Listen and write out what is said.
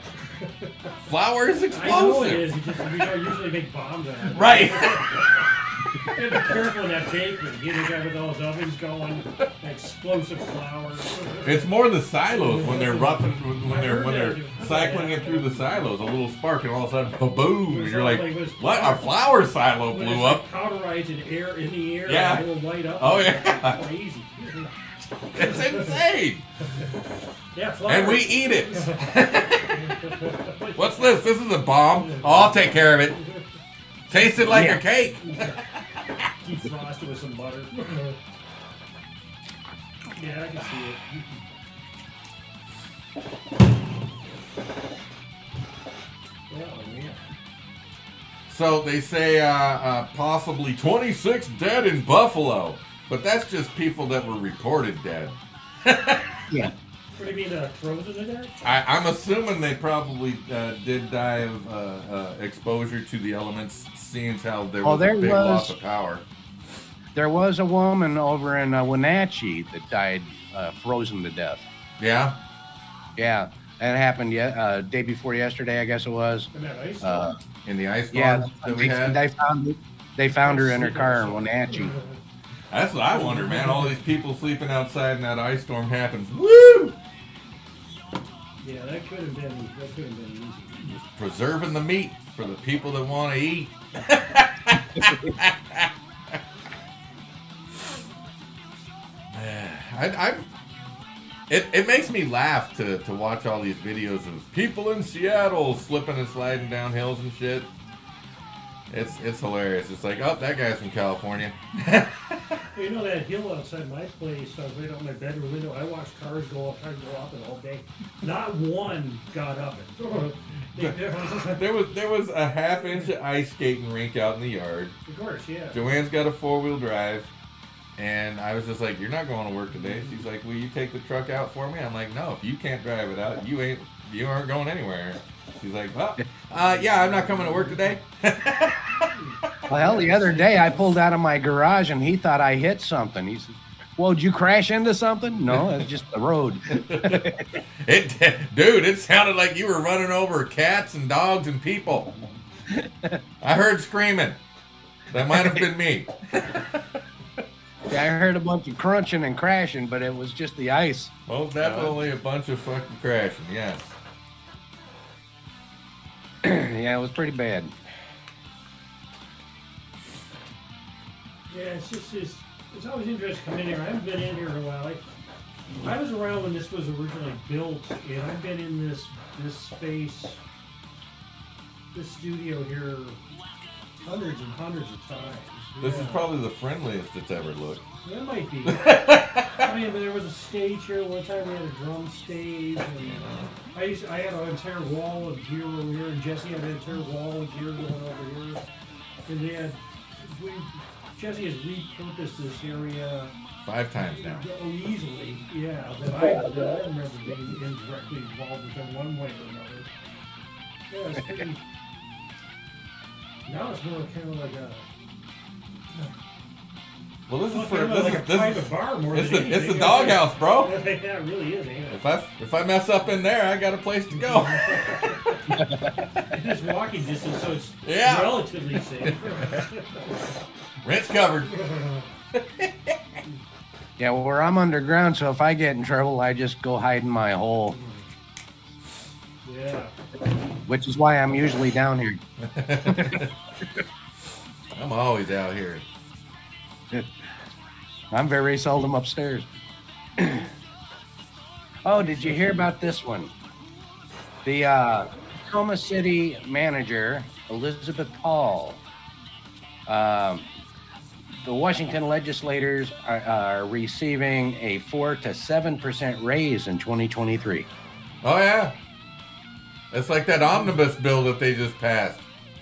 Flour is I know it explosive. is. Just, we don't usually make bombs out of it. Right. You gotta be careful in that. You know, guy with those ovens going, explosive flour. It's more the silos when they're roughing when they're when they're cycling it through the silos. A little spark and all of a sudden, boom! You're like, what? A flour silo blew up. powderized air in the air, Yeah. and will light up. Oh, yeah. crazy. It's insane. Yeah, flour. And we eat it. What's this? This is a bomb. Oh, I'll take care of it. Tasted like Yeah. a cake. defrost it with some butter. yeah, I can see it. Yeah, oh, yeah. So they say uh, uh, possibly 26 dead in Buffalo, but that's just people that were reported dead. Yeah. What do you mean, uh, frozen to death? I, I'm assuming they probably uh, did die of uh, uh, exposure to the elements, seeing as how there Oh, was there a big was- loss of power. There was a woman over in uh, Wenatchee that died uh, frozen to death. Yeah, Yeah, that happened yet uh, day before yesterday, I guess it was. And that ice Uh, in the ice storm yeah, that we they, had. they found they found her in her car in Wenatchee. That's what I wonder, man. All these people sleeping outside and that ice storm happens. Woo! Yeah, that could have been that could have been easy. Preserving the meat for the people that want to eat. I, I, it, it makes me laugh to, to watch all these videos of people in Seattle slipping and sliding down hills and shit. It's it's hilarious. It's like, oh, that guy's from California. You know that hill outside my place, uh, right out my bedroom window. I watched cars go up, cars go up it all day. Not one got up it. There was there was a half inch ice skating rink out in the yard. of course, yeah. Joanne's got a four wheel drive, and I was just like, "You're not going to work today." She's like, "Will you take the truck out for me?" I'm like, "No, if you can't drive it out, you ain't you aren't going anywhere." She's like, "Well, uh, yeah, I'm not coming to work today." Well, the other day I pulled out of my garage and he thought I hit something. He said, "Well, did you crash into something?" No, it's just the road. It, dude, it sounded like you were running over cats and dogs and people. I heard screaming. That might have been me. Yeah, I heard a bunch of crunching and crashing, but it was just the ice. Most definitely a bunch of fucking crashing. Yes. yeah, it was pretty bad. Yeah, it's just it's, it's always interesting to come in here. I haven't been in here in a while. I, I was around when this was originally built, and I've been in this this space, this studio here, hundreds and hundreds of times. This is probably the friendliest it's ever looked. That might be. I mean, there was a stage here. One time we had a drum stage, and I used I had an entire wall of gear over here, and Jesse had an entire wall of gear going over here. And they had we Jesse has repurposed this area Five times now. oh, easily. Yeah, that I, that I remember being indirectly involved with them one way or another. Yeah, it's pretty. Now it's more kind of like a. Well, this is Well, for this like is this is bar more it's the it's the doghouse, bro. Yeah, it really is, ain't it? If I if I mess up in there, I got a place to go. It's walking distance, so it's Yeah. relatively safe. Rent's covered. Yeah, well, where I'm underground, so if I get in trouble, I just go hide in my hole, yeah. which is why I'm usually down here. I'm always out here. I'm very seldom upstairs. oh, did you hear about this one? The uh, Tacoma City manager, Elizabeth Pauli. Um, the Washington legislators are, are receiving a 4 to 7% raise in 2023. Oh yeah. It's like that omnibus bill that they just passed.